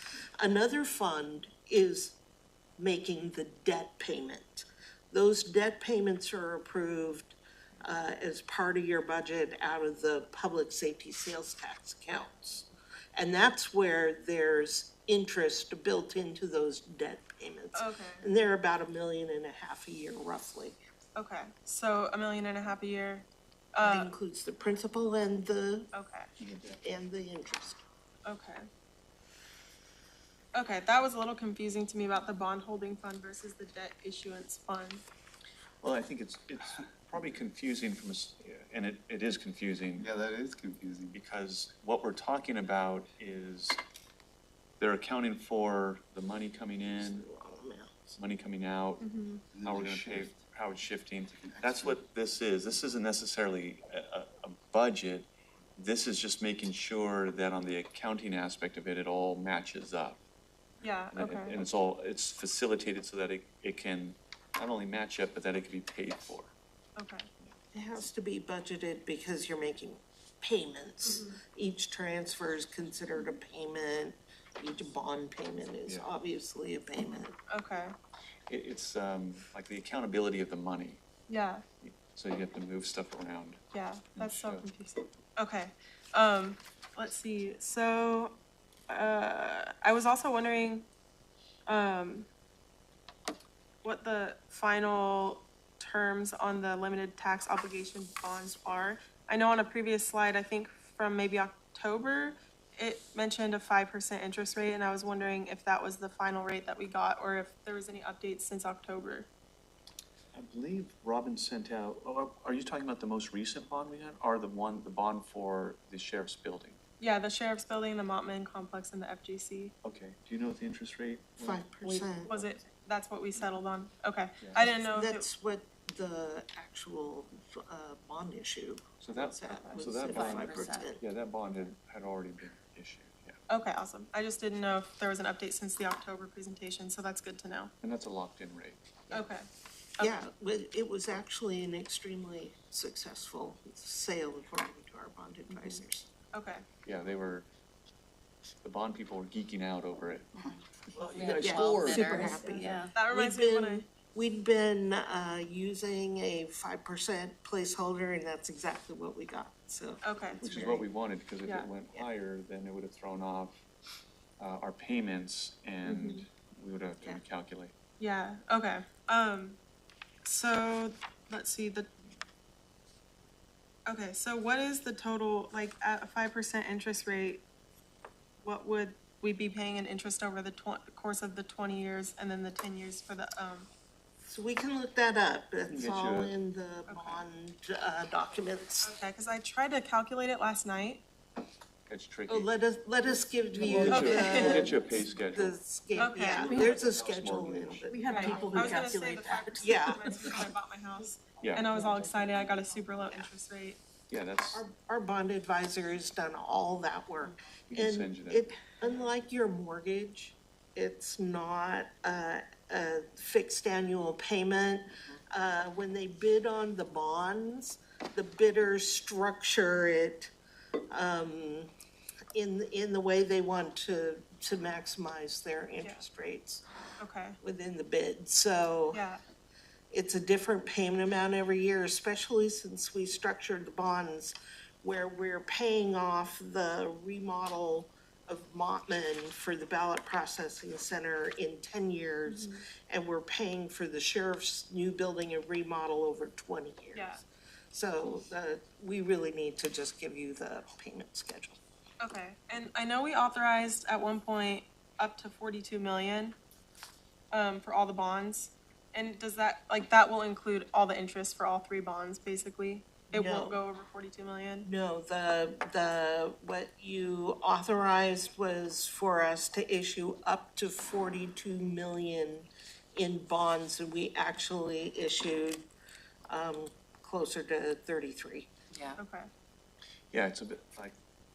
Another fund is making the debt payment. Those debt payments are approved uh, as part of your budget out of the public safety sales tax accounts. And that's where there's interest built into those debt payments. Okay. And they're about a million and a half a year roughly. Okay, so a million and a half a year. That includes the principal and the, Okay, and the interest. okay. Okay, that was a little confusing to me about the bond holding fund versus the debt issuance fund. Well, I think it's, it's probably confusing from, a s- and it, it is confusing, Yeah, that is confusing. because what we're talking about is they're accounting for the money coming in, money coming out, how we're gonna pay, how it's shifting. That's what this is. This isn't necessarily a, a, a budget. This is just making sure that on the accounting aspect of it, it all matches up. Yeah, And it- okay, And it's all, it's facilitated so that it, it can not only match up, but that it can be paid for. okay, It has to be budgeted because you're making payments. Mm-hmm. Each transfer is considered a payment. Each bond payment is Yeah. obviously a payment. okay, It, it's, um, like the accountability of the money, yeah, so you have to move stuff around. yeah, that's so sure. confusing. Okay, um, let's see, so, uh, I was also wondering, um, what the final terms on the limited tax obligation bonds are. I know on a previous slide, I think from maybe October, it mentioned a five percent interest rate, and I was wondering if that was the final rate that we got, or if there was any updates since October. I believe Robin sent out, oh, are you talking about the most recent bond we had, or the one, the bond for the sheriff's building? Yeah, the sheriff's building, the Montman complex, and the FGC. Okay, do you know what the interest rate? was? Five percent. Was it, that's what we settled on? Okay, Yeah. I didn't know if it, That's what the actual, uh, bond issue So that, was at, so was that at five bond, percent. yeah, that bond had, had already been issued, yeah, okay, awesome. I just didn't know if there was an update since the October presentation, so that's good to know. and that's a locked-in rate. Okay, Yeah, but it was actually an extremely successful sale according to our bond Mm-hmm. advisors. okay, Yeah, they were, the bond people were geeking out over it. We had Yeah, twelve super bidders, happy. Yeah. that reminds We've me of when I. been, we'd been, uh, using a five percent placeholder and that's exactly what we got, so. Okay, Which is what we wanted, because if Yeah. it went higher, then it would have thrown off uh, our payments and we would have to Yeah. recalculate. yeah, okay, um, so, let's see, the. Okay, so what is the total, like, at a five percent interest rate? What would we be paying in interest over the twen- course of the twenty years and then the ten years for the, um, So we can look that up, it's get you all a- in the bond, uh, documents. okay, cause I tried to calculate it last night. It's tricky. Oh, let us, let us give you We'll get you, Okay. we'll the, get you a pay schedule. the scale, Okay. yeah, there's a schedule in it. We had Right. people I who was gonna say the five calculate that. percent Yeah. reminds me when I bought my house, and Yeah, I was all excited, I got a super low interest rate. yeah, that's, Our, our bond advisor has done all that work. We can And send you that. it, unlike your mortgage, it's not a, a fixed annual payment. Mm-hmm. Uh, when they bid on the bonds, the bidders structure it, um, in, in the way they want to, to maximize their interest rates Okay, within the bid, so yeah, it's a different payment amount every year, especially since we structured the bonds where we're paying off the remodel of Montman for the ballot processing center in ten years, and we're paying for the sheriff's new building and remodel over twenty years. Yeah. So, uh, we really need to just give you the payment schedule. okay, and I know we authorized at one point up to forty-two million, um, for all the bonds. And does that, like, that will include all the interest for all three bonds, basically? It No. won't go over forty-two million? No, the, the, what you authorized was for us to issue up to forty-two million in bonds, and we actually issued, um, closer to thirty-three. Yeah. Okay, yeah, it's a bit like